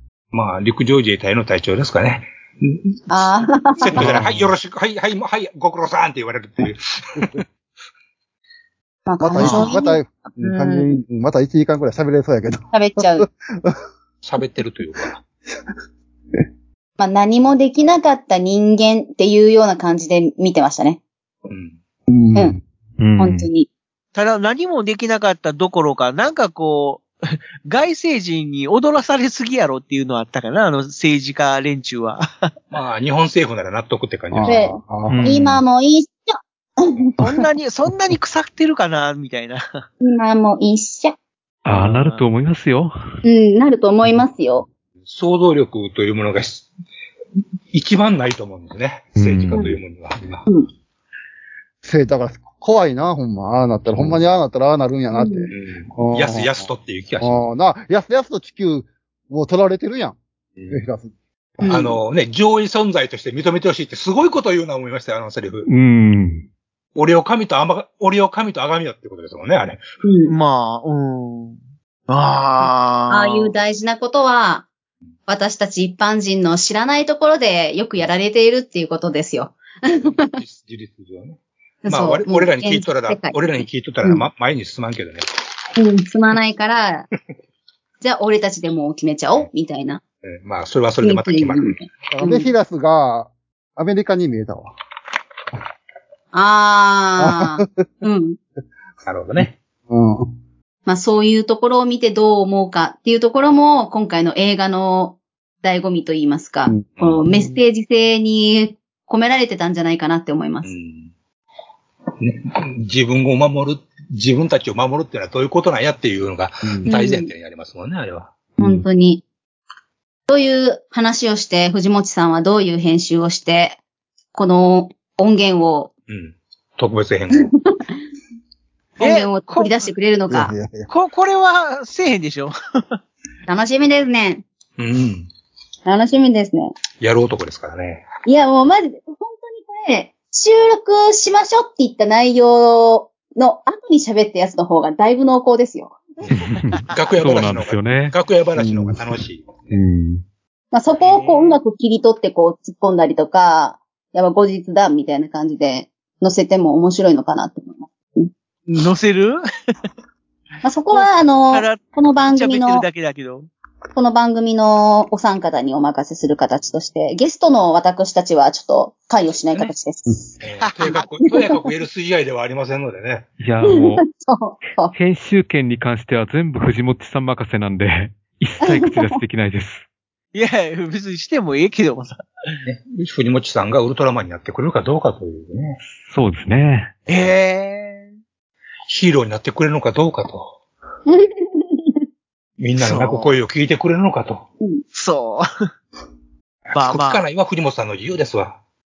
まあ、陸上自衛隊の隊長です かね。ああ。セットじゃない。うんはい、よろしく。はい、はい、もうはい、ご苦労さんって言われる っていう。まあ、また感一情移時、また、入うん感情移入また1時間くらい喋れそうやけど。喋っちゃう。喋ってるというか。まあ、何もできなかった人間っていうような感じで見てましたね。うん。うんうんうん。本当に。ただ何もできなかったどころか、なんかこう、 外星人に踊らされすぎやろっていうのはあったかな、あの政治家連中は。まあ、日本政府なら納得って感じであす。でーあーうん今も一緒。そんなに、そんなに腐ってるかな、みたいな。今も一緒。ああ、なると思いますよ。うん、なると思いますよ。想像力というものがし一番ないと思うんですね。政治家というものは。今せ だから、怖いな、ほんま。ああなったら、ほんまにああなったらああなるんやなって。うんあーやすやすとっていう気がしまああ、な、やすやすと地球、もう取られてるやん。す。エフラスうんあのね、上位存在として認めてほしいってすごいこと言うな思いましたよ、あのセリフ。うん。俺を神とあま、俺を神とあがみよってことですもんね、あれ。うん。まあ、うん。ああああいう大事なことは、私たち一般人の知らないところでよくやられているっていうことですよ。実事実上ね。まあ、我俺らに聞いとらだ、俺らに聞いとったら、ま、前に進まんけどね。うん、すまない から、じゃあ俺たちでもう決めちゃおう、みたいな。えーまあ、それはそれでまた決まる。アメヒラスが、アメリカに見えたわ。あ あ、うん。なるほどね。うん。まあそういうところを見てどう思うかっていうところも、今回の映画の醍醐味といいますか、うんこのメッセージ性に込められてたんじゃないかなって思いまうす。んね自分を守る、自分たちを守るっていうのはどういうことなんやっていうのがうん大前提にありますもんね、あれは。本当に。という話をして、藤本さんはどういう編集をして、この音源を、うん。特別編を。音え源を取り出してくれるのいやかい、やいや。こ、これは、せえへんでしょ楽しみですね。うん。楽しみですね。やる男ですからね。いや、もうマジで、本当にこれ、収録しましょうって言った内容の後に喋ったやつの方がだいぶ濃厚ですよ。楽屋そう話なのんです方よが、ね。楽屋話の方が楽しい。うん。まあ、そこをこう音楽切り取ってこう突っ込んだりとか、やっぱ後日談みたいな感じで載せても面白いのかなって思います。乗せるまあ、そこはあたの、だ、この番組喋ってるの、だけだけど。この番組のお三方にお任せする形として、ゲストの私たちはちょっと関与しない形です。えーとにかく、とにかく L 筋合いではありませんのでね。いや、もう、 そう、そう。編集権に関しては全部藤本さん任せなん で、一切口出しできないです。いやいや、別にしてもええけどもさ。ね藤本さんがウルトラマンになってくれるかどうかというね。そうですね。ええヒーローになってくれるのかどうか と。みんなの泣く声を聞いてくれるのかと。そう。まあまあ聞くかないは藤本さんの自由ですわ。